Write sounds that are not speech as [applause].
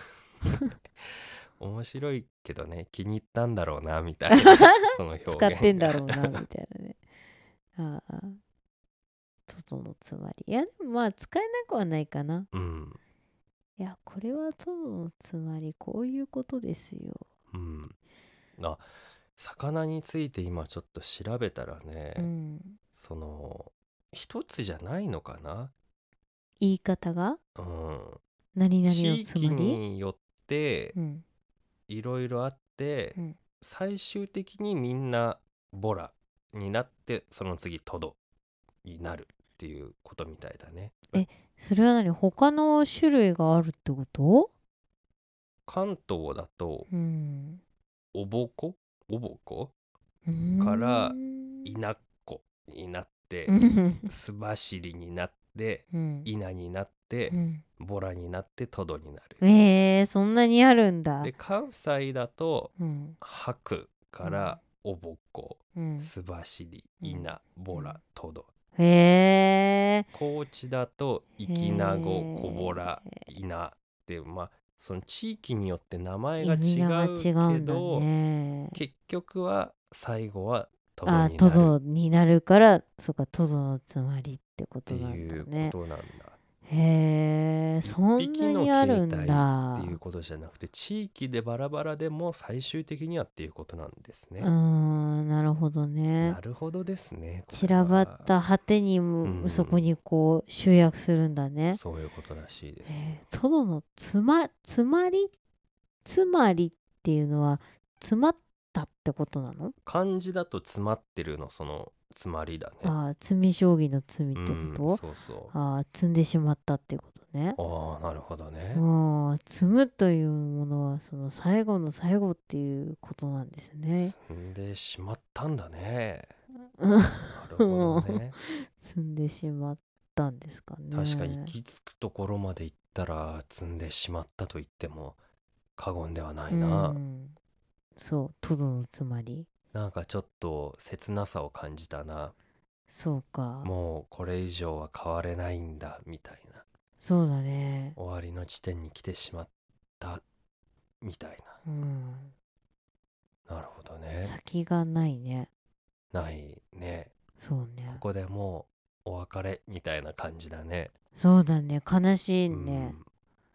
面白いけどね気に入ったんだろうなみたい [laughs] なその表現使ってんだろうがなみたいなね [laughs] ああとどのつまりいやでもまあ使えなくはないかなうんいやこれはとどのつまりこういうことですようんあ魚について今ちょっと調べたらね、うんその一つじゃないのかな言い方がうん何々地のつ域まりによってうんいろいろあって、うん最終的にみんなボラになってその次トドになるっていうことみたいだねそれは何他の種類があるってこと関東だとうんおぼこおぼこうーんからうんいなっこになってすばしりになってうんいなになってうんボラになってトドになるえー、そんなにあるんだで関西だとうん白からおぼこうんすばしりいなボうんラトドへえ高知だといきなへごーこぼらいなってまあその地域によって名前が違うけ違うんだど、ね結局は最後はトドあにトなるドになるからそうかトドのつまりってこってとなんいだうねことなんだ。へえそん一な匹のにあるんだ形態っていうことじゃなくて地域でバラバラでも最終的にはっていうことなんですね。うーんなるほどねなるほどですね。これは散らばった果てにうんもそこにこう集約するんだね、そういうことらしいです。えートドのつまつまりつまりっていうのは詰まったってことなの、漢字だと詰まってるのその詰まりだね。ああ詰将棋の詰うってこんと、そうそう。ああ積んでしまったってことね。ああなるほどね。ああ積むというものはその最後の最後っていうことなんですね。 [laughs] 積んでしまったんだね。うんなるほど [laughs] ね。積んでしまったんですかね。確かに行き着くところまで行ったら積んでしまったと言っても過言ではないな。うんそうトドのつまりなんかちょっと切なさを感じたな。そうかもうこれ以上は変われないんだみたいな。そうだね。終わりの地点に来てしまったみたいうんな。なるほどね。先がないね。ないね。そうこね。こでもうお別れみたいな感じだね。そうだね悲しいね。